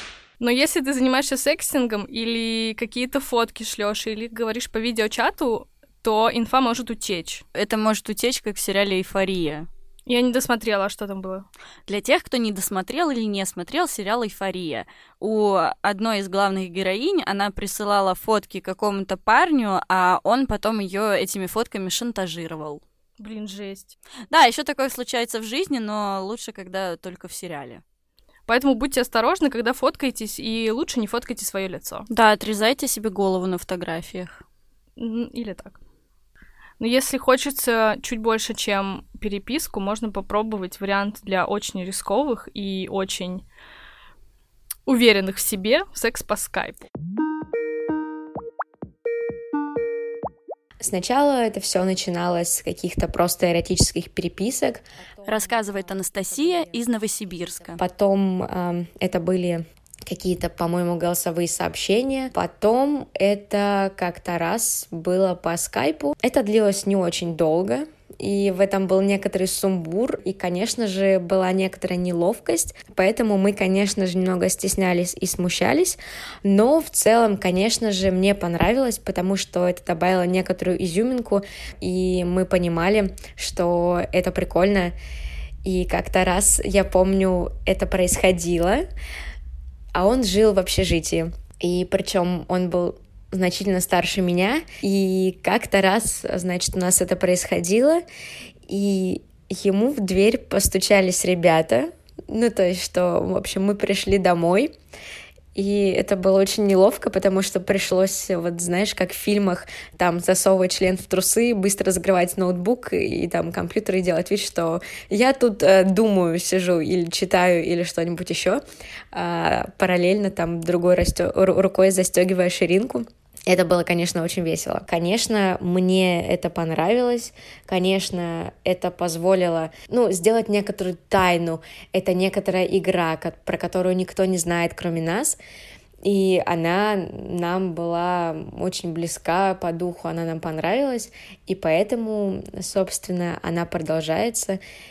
Но если ты занимаешься секстингом или какие-то фотки шлешь, или говоришь по видеочату, то инфа может утечь. Это может утечь, как в сериале «Эйфория». Я не досмотрела, а что там было. Для тех, кто не досмотрел или не смотрел сериал «Эйфория», у одной из главных героинь она присылала фотки какому-то парню, а он потом ее этими фотками шантажировал. Блин, жесть. Да, еще такое случается в жизни, но лучше, когда только в сериале. Поэтому будьте осторожны, когда фоткаетесь, и лучше не фоткайте свое лицо. Да, отрезайте себе голову на фотографиях. Или так. Но если хочется чуть больше, чем переписку, можно попробовать вариант для очень рисковых и очень уверенных в себе секс по скайпу. Сначала это все начиналось с каких-то просто эротических переписок. Рассказывает Анастасия из Новосибирска. Потом э, это были какие-то, по-моему, голосовые сообщения. Потом это как-то раз было по скайпу. Это длилось не очень долго, и в этом был некоторый сумбур, и, конечно же, была некоторая неловкость, поэтому мы, конечно же, немного стеснялись и смущались, но в целом, конечно же, мне понравилось, потому что это добавило некоторую изюминку, и мы понимали, что это прикольно, и как-то раз, я помню, это происходило, а он жил в общежитии, и причем он был значительно старше меня. И как-то раз, значит, у нас это происходило, и ему в дверь постучались ребята, ну, то есть, что, в общем, мы пришли домой, и это было очень неловко, потому что пришлось, вот знаешь, как в фильмах, там засовывать член в трусы, быстро закрывать ноутбук и там компьютер и делать вид, что я тут э, думаю, сижу или читаю или что-нибудь еще, а параллельно там другой растё... рукой застегивая ширинку. Это было, конечно, очень весело. Конечно, мне это понравилось. Конечно, это позволило, ну, сделать некоторую тайну. Это некоторая игра, про которую никто не знает, кроме нас. И она нам была очень близка по духу, она нам понравилась, и поэтому, собственно, она продолжается.